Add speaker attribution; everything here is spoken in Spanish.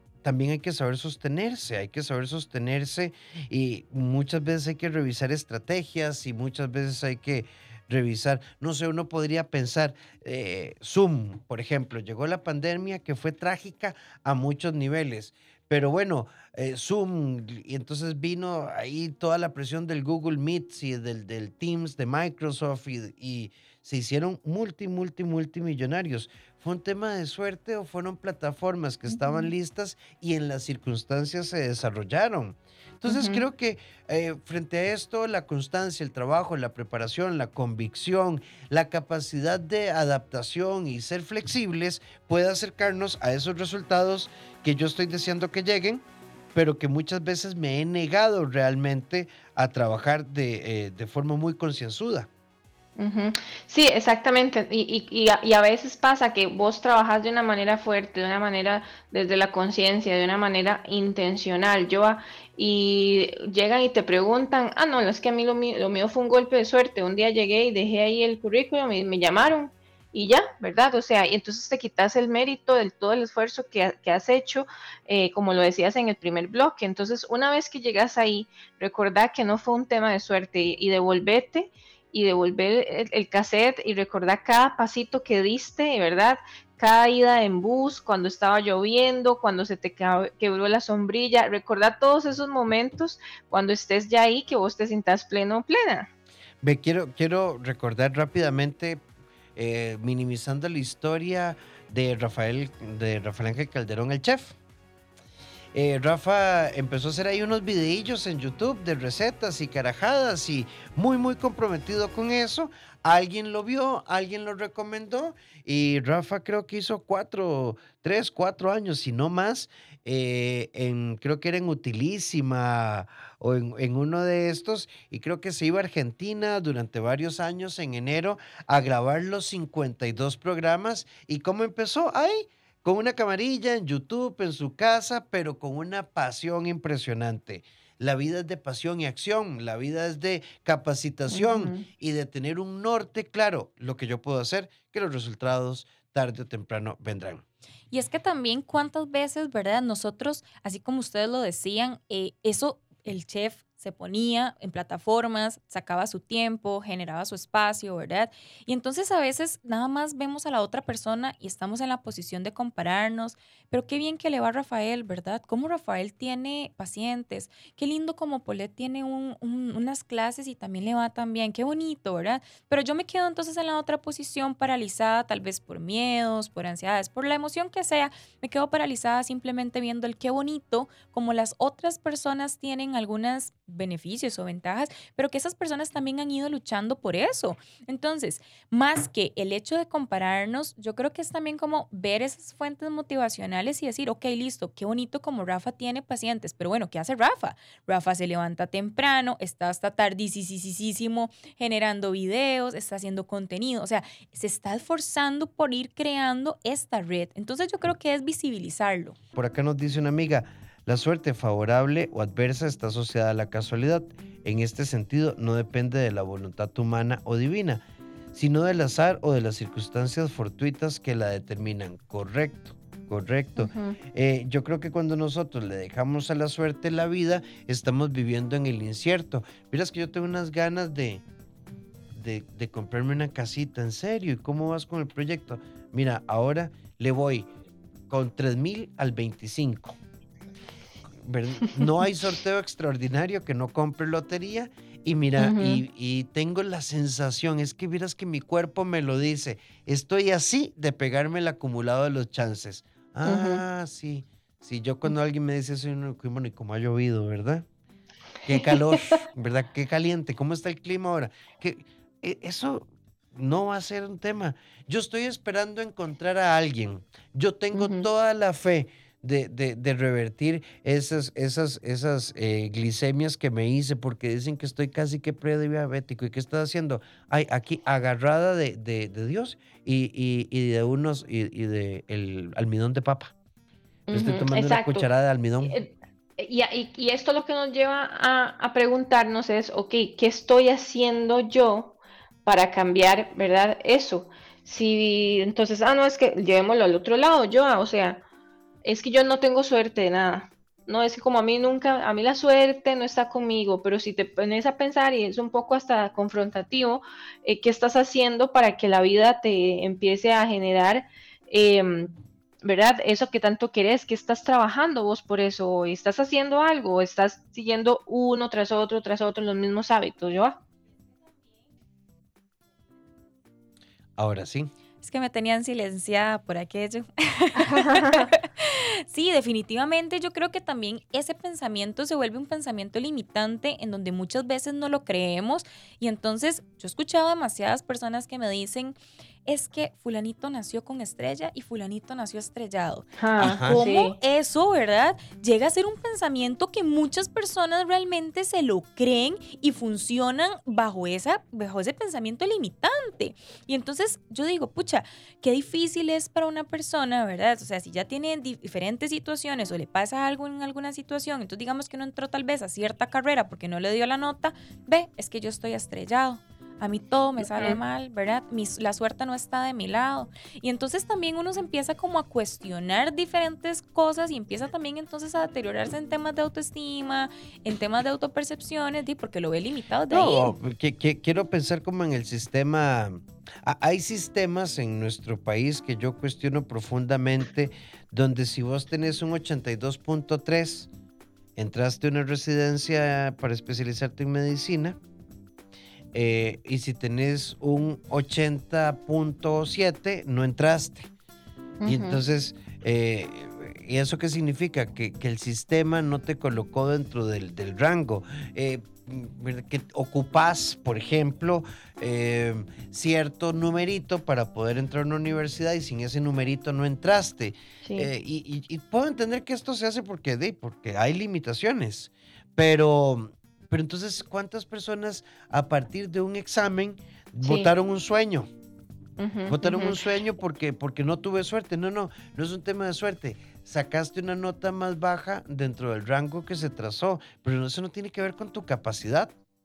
Speaker 1: también hay que saber sostenerse, hay que saber sostenerse y muchas veces hay que revisar estrategias y muchas veces hay que revisar, no sé, uno podría pensar, eh, Zoom, por ejemplo, llegó la pandemia que fue trágica a muchos niveles, pero bueno, eh, Zoom, y entonces vino ahí toda la presión del Google Meet y del, del Teams de Microsoft y, y se hicieron multi, multi, multimillonarios. ¿Fue un tema de suerte o fueron plataformas que estaban listas y en las circunstancias se desarrollaron? Entonces creo que eh, frente a esto, la constancia, el trabajo, la preparación, la convicción, la capacidad de adaptación y ser flexibles puede acercarnos a esos resultados que yo estoy deseando que lleguen, pero que muchas veces me he negado realmente a trabajar de, eh, de forma muy concienzuda.
Speaker 2: Sí, exactamente. Y, y, y, a, veces pasa que vos trabajas de una manera fuerte, de una manera desde la conciencia, de una manera intencional, yo y llegan y te preguntan, ah, no, es que a mí lo mío, lo mío fue un golpe de suerte. Un día llegué y dejé ahí el currículum y me llamaron y ya, ¿verdad? O sea, y entonces te quitas el mérito del todo el esfuerzo que, has hecho, eh, como lo decías en el primer bloque. Entonces, una vez que llegas ahí, recordá que no fue un tema de suerte y, y devolvete y devolver el, cassette y recordar cada pasito que diste, ¿verdad? Cada ida en bus, cuando estaba lloviendo, cuando se te quebró la sombrilla, recordar todos esos momentos cuando estés ya ahí, que vos te sientas pleno o plena.
Speaker 1: Me quiero, quiero recordar rápidamente, eh, minimizando la historia de Rafael, de Rafael Ángel Calderón, el chef. Eh, Rafa empezó a hacer ahí unos videillos en YouTube de recetas y carajadas y muy, muy comprometido con eso. Alguien lo vio, alguien lo recomendó y Rafa creo que hizo cuatro, tres, cuatro años, si no más, eh, en, creo que era en Utilísima o en, en, uno de estos y creo que se iba a Argentina durante varios años en enero a grabar los 52 programas y cómo empezó ahí con una camarilla en YouTube, en su casa, pero con una pasión impresionante. La vida es de pasión y acción, la vida es de capacitación y de tener un norte claro. Lo que yo puedo hacer, que los resultados tarde o temprano vendrán.
Speaker 3: Y es que también cuántas veces, ¿verdad? Nosotros, así como ustedes lo decían, eh, eso el chef se ponía en plataformas, sacaba su tiempo, generaba su espacio, ¿verdad? Y entonces a veces nada más vemos a la otra persona y estamos en la posición de compararnos, pero qué bien que le va a Rafael, ¿verdad? Cómo Rafael tiene pacientes, qué lindo como Polet tiene unas clases y también le va tan bien, qué bonito, ¿verdad? Pero yo me quedo entonces en la otra posición paralizada, tal vez por miedos, por ansiedades, por la emoción que sea, me quedo paralizada simplemente viendo el qué bonito, como las otras personas tienen algunas beneficios o ventajas, pero que esas personas también han ido luchando por eso. Entonces, más que el hecho de compararnos, yo creo que es también como ver esas fuentes motivacionales y decir, ok, listo, qué bonito como Rafa tiene pacientes, pero bueno, ¿qué hace Rafa? Rafa se levanta temprano, está hasta tardísimo generando videos, está haciendo contenido, o sea, se está esforzando por ir creando esta red. Entonces yo creo que es visibilizarlo.
Speaker 1: Por acá nos dice una amiga, la suerte favorable o adversa está asociada a la casualidad. En este sentido, no depende de la voluntad humana o divina, sino del azar o de las circunstancias fortuitas que la determinan. Correcto, correcto. Eh, yo creo que cuando nosotros le dejamos a la suerte la vida, estamos viviendo en el incierto. Miras que yo tengo unas ganas de, de, de comprarme una casita, en serio. ¿Y cómo vas con el proyecto? Mira, ahora le voy con 3 mil al 25 no hay sorteo extraordinario que no compre lotería. Y mira, y, tengo la sensación, es que miras que mi cuerpo me lo dice, estoy así de pegarme el acumulado de los chances. Ah, sí, sí, yo cuando alguien me dice eso, bueno, y como ha llovido, ¿verdad? Qué calor, ¿verdad? Qué caliente, ¿cómo está el clima ahora? Que e, eso no va a ser un tema. Yo estoy esperando encontrar a alguien. Yo tengo toda la fe de, revertir esas, esas, esas eh, glicemias que me hice porque dicen que estoy casi que prediabético. ¿Y qué estás haciendo? Ay, aquí agarrada de, Dios y, de unos y, de el almidón de papa. estoy tomando una cucharada de almidón.
Speaker 2: Eh, y, y, esto lo que nos lleva a, a, preguntarnos es, ok, ¿qué estoy haciendo yo para cambiar, verdad? Eso. Si entonces, ah, no, es que llevémoslo al otro lado, yo, o sea, es que yo no tengo suerte de nada. No, es que como a mí nunca, a mí la suerte no está conmigo, pero si te pones a pensar y es un poco hasta confrontativo, eh, ¿qué estás haciendo para que la vida te empiece a generar, em, ¿verdad? Eso que tanto querés, que estás trabajando vos por eso, estás haciendo algo, estás siguiendo uno tras otro, tras otro los mismos hábitos, ¿yo?
Speaker 1: Ahora sí.
Speaker 3: Es que me tenían silenciada por aquello. sí, definitivamente yo creo que también ese pensamiento se vuelve un pensamiento limitante en donde muchas veces no lo creemos y entonces yo he escuchado demasiadas personas que me dicen, es que fulanito nació con estrella y fulanito nació estrellado. y cómo eso, ¿verdad? Llega a ser un pensamiento que muchas personas realmente se lo creen y funcionan bajo, esa, bajo ese pensamiento limitante. Y entonces yo digo, pucha, qué difícil es para una persona, ¿verdad? O sea, si ya tiene diferentes situaciones o le pasa algo en alguna situación, entonces digamos que no entró tal vez a cierta carrera porque no le dio la nota, ve, es que yo estoy estrellado a mí todo me sale mal, ¿verdad? la suerte no está de mi lado. Y entonces también uno se empieza como a cuestionar diferentes cosas y empieza también entonces a deteriorarse en temas de autoestima, en temas de autopercepciones, porque lo ve limitado de
Speaker 1: no, quiero pensar como en el sistema... Hay sistemas en nuestro país que yo cuestiono profundamente, donde si vos tenés un 82.3, entraste a una residencia para especializarte en medicina, eh, y si tenés un 80.7, no entraste. Y entonces, eh, ¿y eso qué significa? Que, el sistema no te colocó dentro del, rango. Eh, que ocupas, por ejemplo, cierto numerito para poder entrar a una universidad y sin ese numerito no entraste. y, puedo entender que esto se hace porque, porque hay limitaciones, pero pero entonces, ¿cuántas personas a partir de un examen votaron un sueño? votaron un sueño porque, porque no tuve suerte. No, no, no es un tema de suerte. Sacaste una nota más baja dentro del rango que se trazó, pero eso no tiene que ver con tu capacidad.